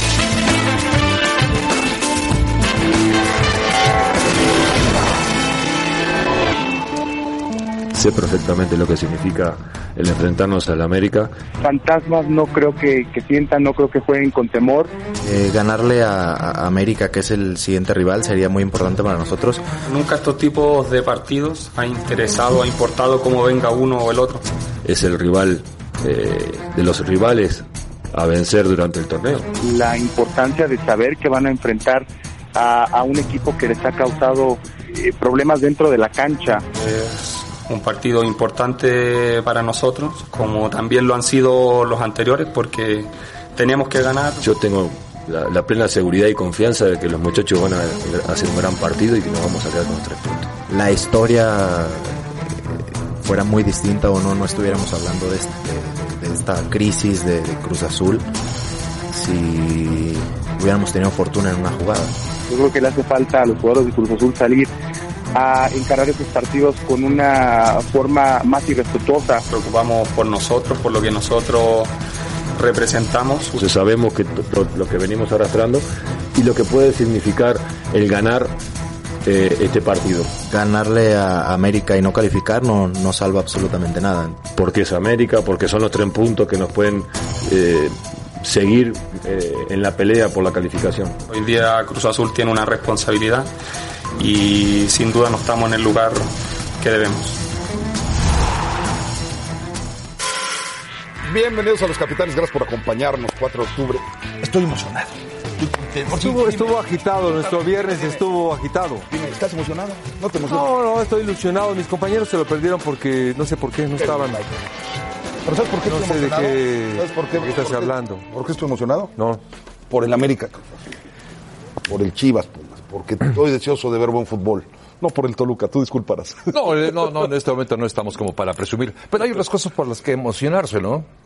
Sé perfectamente lo que significa el enfrentarnos al América. Fantasmas no creo que, que sientan, no creo que jueguen con temor. Eh, ganarle a, a América, que es el siguiente rival, sería muy importante para nosotros. Nunca estos tipos de partidos ha interesado, ha importado cómo venga uno o el otro. Es el rival eh, de los rivales a vencer durante el torneo. La importancia de saber que van a enfrentar a, a un equipo que les ha causado eh, problemas dentro de la cancha. Es un partido importante para nosotros, como también lo han sido los anteriores, porque teníamos que ganar. Yo tengo la, la plena seguridad y confianza de que los muchachos van a, a hacer un gran partido y que nos vamos a quedar con los tres puntos. La historia eh, fuera muy distinta o no, no estuviéramos hablando de, este- de- de esta crisis de, de Cruz Azul si hubiéramos tenido fortuna en una jugada. Yo creo que le hace falta a los jugadores de Cruz Azul salir a encarar esos partidos con una forma más irrespetuosa. Preocupamos por nosotros, por lo que nosotros representamos. Entonces sabemos que to- to- lo que venimos arrastrando y lo que puede significar el ganar eh, este partido. Ganarle a América y no calificar no, no salva absolutamente nada. Porque es América, porque son los tres puntos que nos pueden eh, seguir eh, en la pelea por la calificación. Hoy día Cruz Azul tiene una responsabilidad y sin duda no estamos en el lugar que debemos. Bienvenidos a los capitanes, gracias por acompañarnos, 4 de octubre. Estoy emocionado. Estuvo, estuvo agitado, nuestro viernes estuvo agitado. ¿Estás emocionado? No te emociones. No, no, estoy ilusionado. Mis compañeros se lo perdieron porque no sé por qué, no estaban. ¿Pero sabes por qué No estoy sé de emocionado? qué- ¿Sabes por qué? de qué estás ¿Por qué- hablando. ¿Por qué estoy emocionado? No. Por el América, por el Chivas, Pumas, porque estoy deseoso de ver buen fútbol. No por el Toluca, tú disculparás. No, eh, no, no, en este momento no estamos como para presumir. Pero hay otras cosas por las que emocionarse, ¿no?